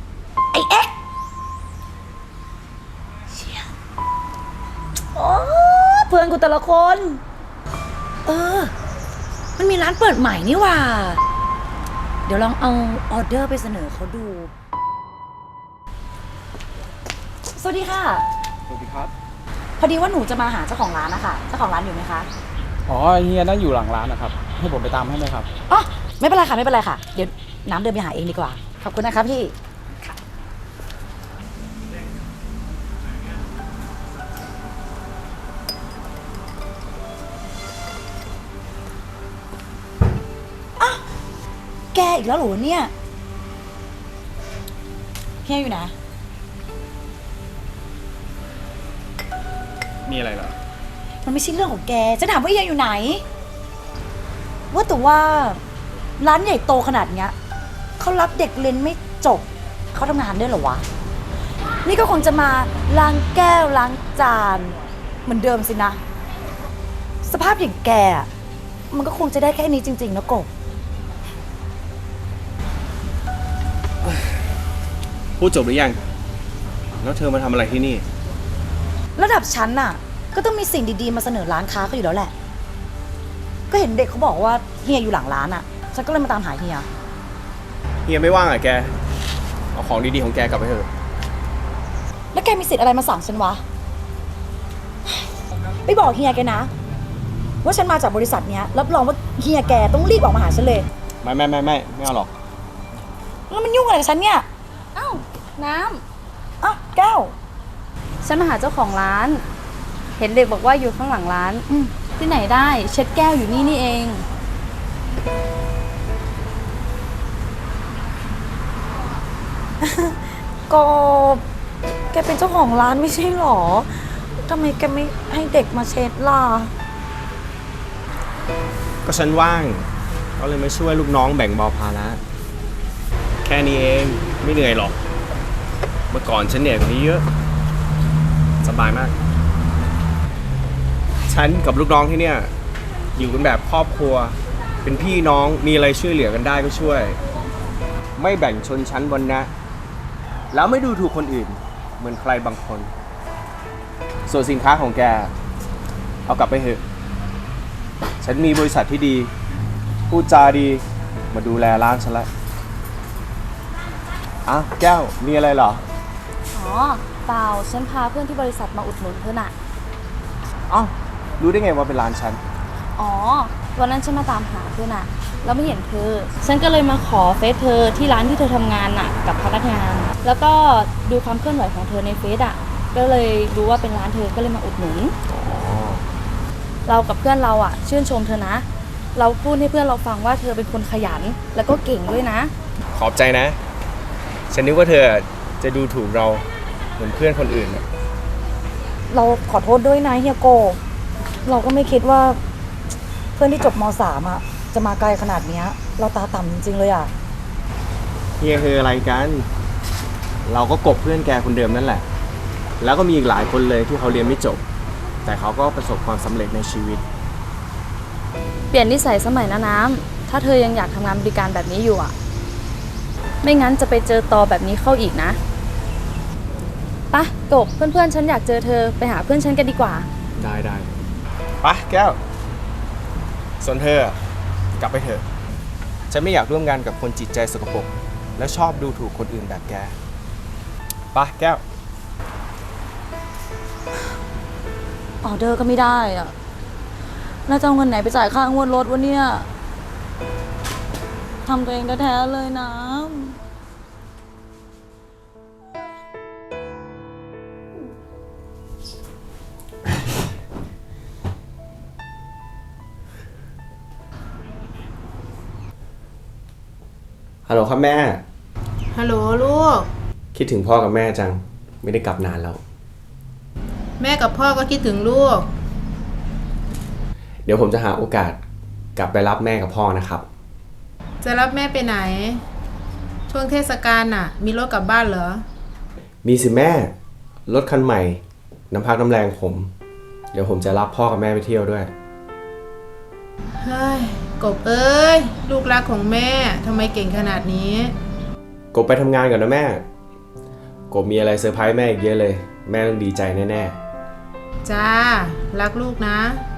ไอเอ็กซ์เชี่ยโอ้เพื่อนกูแต่ละคน เออ มันมีร้านเปิดใหม่นี่หว่า เดี๋ยวลองเอาออเดอร์ไปเสนอเขาดู สวัสดีค่ะ สวัสดีครับ พอดีว่าหนูจะมาหาเจ้าของร้านนะคะเจ้าของร้านอยู่ไหมคะอ๋อเฮียนั่นอยู่หลังร้านนะครับ ให้ผมไปตามให้ไหมครับ อ๋อไม่เป็นไรค่ะไม่เป็นไรค่ะ เดี๋ยวน้ำเดินไปหาเองดีกว่า ขอบคุณนะคะพี่อ้าวแกอีกแล้วเหรอวะเนี่ยเฮียอยู่น มีอะไรเหรอ มันไม่ใช่เรื่องของแก จะถามว่าเฮียอยู่ไหน ว่าแต่ว่าร้านใหญ่โตขนาดเนี้ยเขารับเด็กเรียนไม่จบ เขาทำงานด้วยเหรอวะ นี่ก็คงจะมาล้างแก้วล้างจานเหมือนเดิมสินะ สภาพอย่างแกอะมันก็คงจะได้แค่นี้จริง ๆ นะกบ พูดจบหรือยัง แล้วเธอมาทำอะไรที่นี่ ระดับชั้นน่ะ ก็ต้องมีสิ่งดีๆมาเสนอร้านค้าเขาอยู่แล้วแหละ ก็เห็นเด็กเขาบอกว่าเฮียอยู่หลังร้านอะฉันก็เลยมาตามหาเฮีย เฮียไม่ว่างอะแก เอาของดีๆของแกกลับไปเถอะ แล้วแกมีสิทธิ์อะไรมาสั่งฉันวะ ไปบอกเฮียแกนะ ว่าฉันมาจากบริษัทเนี้ยรับรองว่าเฮียแกต้องรีบออกมาหาฉันเลย ไม่ไม่ไม่ไม่ไม่เอาหรอก แล้วมันยุ่งอะไรกับฉันเนี่ย เอ้า น้อ้าวแก้วำ ฉันมาหาเจ้าของร้าน เห็นเด็กบอกว่าอยู่ข้างหลังร้านอืมที่ไหนได้ เช็ดแก้วอยู่นี่นี่เองก็แกเป็นเจ้าของร้านไม่ใช่หรอทำไมแกไม่ให้เด็กมาเช็ดล่ะ ก็ฉันว่าง ก็เลยมาช่วยลูกน้องแบ่งเบาภาระ แค่นี้เองไม่เหนื่อยหรอก เมื่อก่อนฉันเหนื่อยกว่านี้เยอะ สบายมาก ฉันกับลูกน้องที่เนี่ย อยู่กันแบบครอบครัว เป็นพี่น้องมีอะไรช่วยเหลือกันได้ก็ช่วย ไม่แบ่งชนชั้นวรรณะแล้วไม่ดูถูกคนอื่น เหมือนใครบางคน ส่วนสินค้าของแก เอากลับไปเถอะ ฉันมีบริษัทที่ดี พูดจาดีมาดูแลร้านฉันละอ้าวแก้วมีอะไรเหรอ อ๋อ เปล่าฉันพาเพื่อนที่บริษัทมาอุดหนุนเธอน่ะอ้าวรู้ได้ไงว่าเป็นร้านฉัน อ๋อ วันนั้นฉันมาตามหาเธอน่ะแล้วไม่เห็นเธอ ฉันก็เลยมาขอเฟซเธอที่ร้านที่เธอทำงานน่ะ กับพนักงาน แล้วก็ดูความเคลื่อนไหวของเธอในเฟซอะก็เลยรู้ว่าเป็นร้านเธอก็เลยมาอุดหนุน เรากับเพื่อนเราอะชื่นชมเธอนะ เราพูดให้เพื่อนเราฟังว่าเธอเป็นคนขยันแล้วก็เก่งด้วยนะ ขอบใจนะ ฉันนึกว่าเธอจะดูถูกเรา เหมือนเพื่อนคนอื่นน่ะเราขอโทษด้วยนะเฮียโก เราก็ไม่คิดว่า เพื่อนที่จบมสามอะจะมาไกลขนาดเนี้ย เราตาต่ำจริงๆเลยอะเฮียคืออะไรกัน เราก็กบเพื่อนแกคนเดิมนั่นแหละ แล้วก็มีอีกหลายคนเลยที่เขาเรียนไม่จบ แต่เขาก็ประสบความสำเร็จในชีวิต เปลี่ยนนิสัยสมัยนะน้ำ ถ้าเธอยังอยากทำงานบริการแบบนี้อยู่อะ ไม่งั้นจะไปเจอตอแบบนี้เข้าอีกนะไปะกบเพื่อนๆฉันอยากเจอเธอไปหาเพื่อนฉันกันดีกว่า ได้ได้ไปแก้ว ส่วนเธอ กลับไปเถอะ ฉันไม่อยากร่วมงานกับคนจิตใจสกปรกและชอบดูถูกคนอื่นแบบแกไปแก้ว ออเดอร์ก็ไม่ได้อะแล้วจะเอาเงินไหนไปจ่ายค่างวดรถวะเนี่ยทำตัวเองแท้ๆเลยนะ ฮัลโหลครับแม่ ฮัลโหลลูก คิดถึงพ่อกับแม่จัง ไม่ได้กลับนานแล้ว แม่กับพ่อก็คิดถึงลูก เดี๋ยวผมจะหาโอกาสกลับไปรับแม่กับพ่อนะครับ จะรับแม่ไปไหน ช่วงเทศกาลน่ะ มีรถกลับบ้านเหรอ มีสิแม่ รถคันใหม่ น้ำพักน้ำแรงผม เดี๋ยวผมจะรับพ่อกับแม่ไปเที่ยวด้วย เฮ้ย กบเอ้ย ลูกรักของแม่ทำไมเก่งขนาดนี้ กบไปทำงานก่อนนะแม่ กบมีอะไรเซอร์ไพรส์แม่อีกเยอะเลย แม่ต้องดีใจแน่จ้า รักลูกนะ